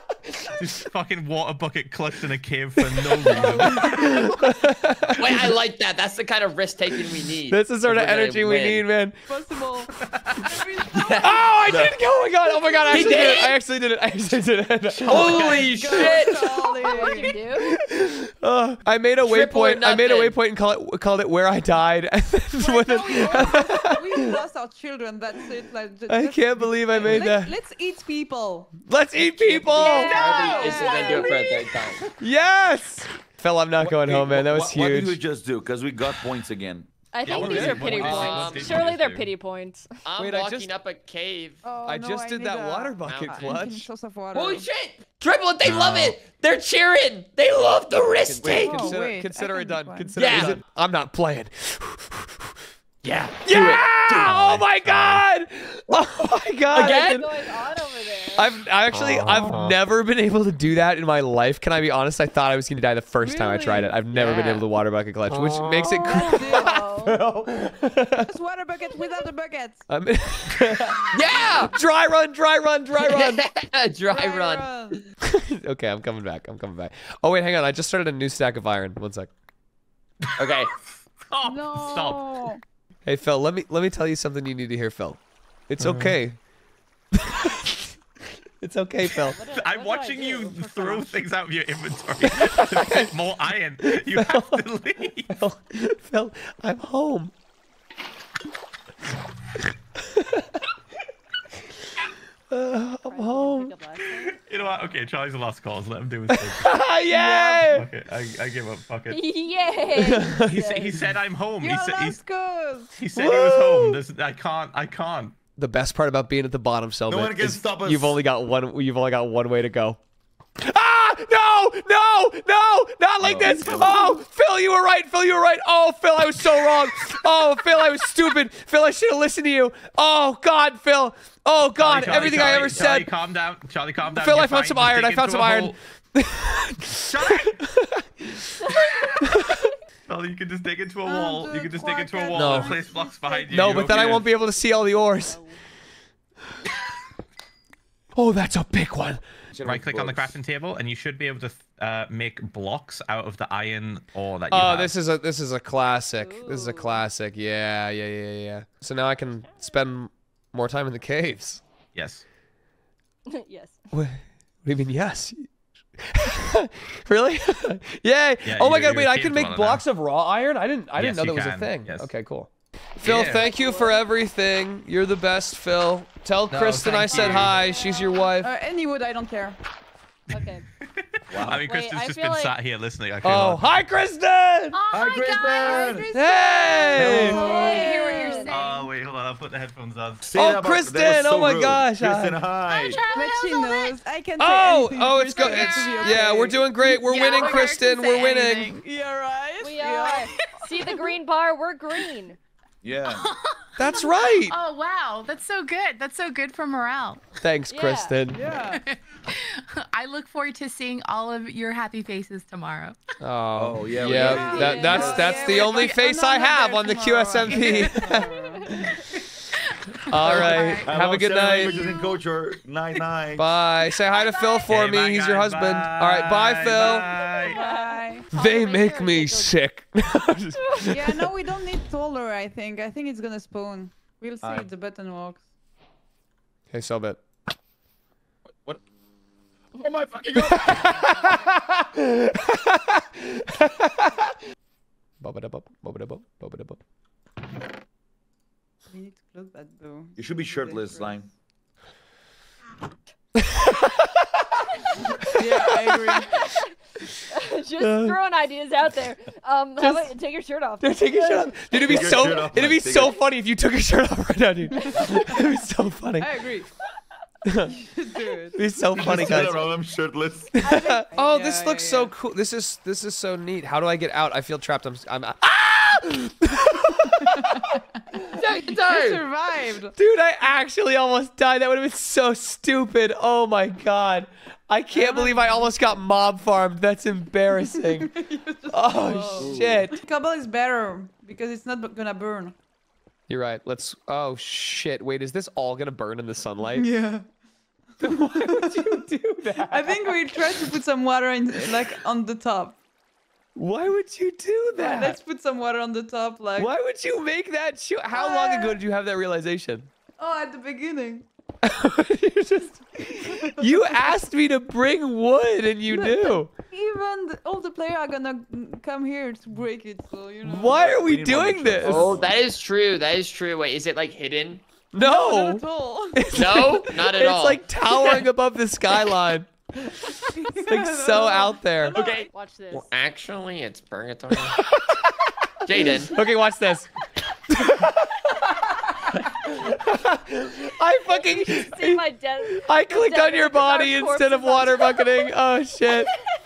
Just fucking water bucket clutched in a cave for no reason. Wait, I like that. That's the kind of risk taking we need. That's the sort of energy we need, man. Possible. Oh, I did it! Oh my god! Oh my god! I actually did did it! it? I actually did it! I actually did it! Holy shit! What'd you do? Uh, I made a Triple waypoint. I made a waypoint and call it, called it where I died. And then when Right now we, it- all- we lost our children. That's it. Like, ju- I can't believe I made let's, that. Let's eat people. Let's eat people! Harvey is gonna do it for a third time. Yes! Phil, I'm not going home, man. That was what, What did we just do? Because we got points again. I think what these did are pity what did you- what points. did Surely they're pity points. I'm Wait, I walking just- up a cave. Oh, I no, just did need that a- water bucket Mountain. clutch. source of water. Holy shit! Triple, they love it! They're cheering! They love the risk Wait, take! Oh, consider, wait, consider it done. Consider Yeah. it done. I'm not playing. Yeah. Yeah! Uh, oh my god! Oh my god! Again? What's going on over there? I've I actually Oh. I've never been able to do that in my life. Can I be honest? I thought I was gonna die the first time I tried it. I've never been able to water bucket clutch, which makes it. Oh, Oh. Just water bucket without a bucket. I'm Yeah! dry run, dry run, dry run. Dry Dry run. okay, I'm coming back. I'm coming back. Oh wait, hang on. I just started a new stack of iron. One sec. Okay. Stop. No. Stop. Hey Phil, let me let me tell you something you need to hear, Phil. Uh-huh. It's okay. it's okay, Phil. What did- I'm what watching you throw things out of your inventory to fit more iron. You have to leave. Phil, Phil, I'm home. Uh, I'm home. Pick up last time. You know what? Okay, Charlie's the last cause. Let him do his thing. Yay! Okay, I, I give up. Fuck it. Yay! He, sa- he said I'm home. He You're said, he, last cause. he said he was home. There's, I can't. I can't. The best part about being at the bottom, Cellbit, No one can is stop us. You've only got one. You've only got one way to go. No! No! No! Not like Oh, this! Oh, Phil, you were right. Phil, you were right. Oh, Phil, I was so wrong. Oh, Phil, I was stupid. Phil, I should have listened to you. Oh God, Phil. Oh God, Charlie, Charlie, everything I ever Charlie, said. calm down. Charlie, calm down. Phil, You're I found fine. some iron. dig I found some iron. hole. Shut up. Charlie, you can just dig into a wall. You can just dig into a wall No. and place blocks behind you. No, but then I won't be able to see all the ores. Oh, that's a big one. Right click on the crafting table, and you should be able to uh, make blocks out of the iron ore that you Oh, have. this is a this is a classic. This is a classic. Yeah, yeah, yeah, yeah. So now I can spend more time in the caves. Yes. yes. What, what do you mean? Yes. really? Yay! Yeah, oh my God! Wait, I cave can make dweller now. blocks of raw iron. I didn't. I didn't know that you was a thing. yes. Okay, cool. Phil, Yeah. thank you for everything. You're the best, Phil. Tell No, Kristen I said you. hi. She's your wife. Uh, any wood, I don't care. Okay. I mean, Kristen's I just been like- sat here listening. I feel oh, like- hi, Kristen! Hi, Kristen. Hey! Hey, hear what you're saying. Oh wait, hold on. I'll put the headphones on. Say Oh, that about- that was Kristen, so oh my rude. gosh, Kristen, hi. hi. But she knows. I can say Oh, oh, it's go. Kristen, It's to yeah. We're doing great. We're Yeah, winning, we're Kristen. We're winning. anything. Yeah, right? We are. See the green bar? We're green. Yeah. That's right. Oh wow, that's so good. That's so good for morale. Thanks, Yeah. Kristen. Yeah. I look forward to seeing all of your happy faces tomorrow. Oh, Oh, yeah, we yeah. That, that's that's yeah, the only gonna- face I'm I not have on the. QSMP. All right. I Have a good seven night. languages in culture. Night night. Bye. Say hi to Phil for Okay, me. bye, He's your guys. husband. All right. Bye, Phil. Bye. Bye. They make make me sick. Yeah, no, we don't need taller, I think. I think it's gonna spawn. We'll see Alright. if the button works. hey, Cellbit. What? Oh my fucking god! Bubba-da-bub, bubba-da-bub, bubba-da-bub. We need to close that door. You should be shirtless, Line. Yeah, I agree. Just throwing ideas out there. Um, how about you take your shirt off? Dude, take your shirt off. Dude, it'd be Take so off, it'd be. Take so it. funny if you took your shirt off right now, dude. it'd be so funny. I agree. You should do it. It'd be so funny, Just sit guys. around, I'm shirtless. Oh, Yeah, this yeah, looks so yeah. cool. This is this is so neat. How do I get out? I feel trapped. I'm I'm ah! You survived. Dude, I actually almost died. That would have been so stupid. Oh my god. I can't believe I almost got mob farmed. That's embarrassing. oh shit. Cobble is better because it's not gonna burn. You're right. Let's Oh shit. Wait, is this all going to burn in the sunlight? Yeah. Why would you do that? I think we tried to put some water in, like on the top. Why would you do that? Let's put some water on the top, like. Why would you make that shoot? How ah. long ago did you have that realization? Oh, at the beginning. you just you asked me to bring wood and you do Even the, all the players are gonna come here to break it, so you know. Why are we We doing this? Oh, that is true. That is true. Wait, is it like hidden? Not no. at all. No, not at all. it's all. like towering above the skyline. It's like so out there. Okay. Watch this. Well, actually, it's purgatory. Jaiden. Okay, watch this. I fucking See my death. I clicked on your body instead of water bucketing. Oh shit.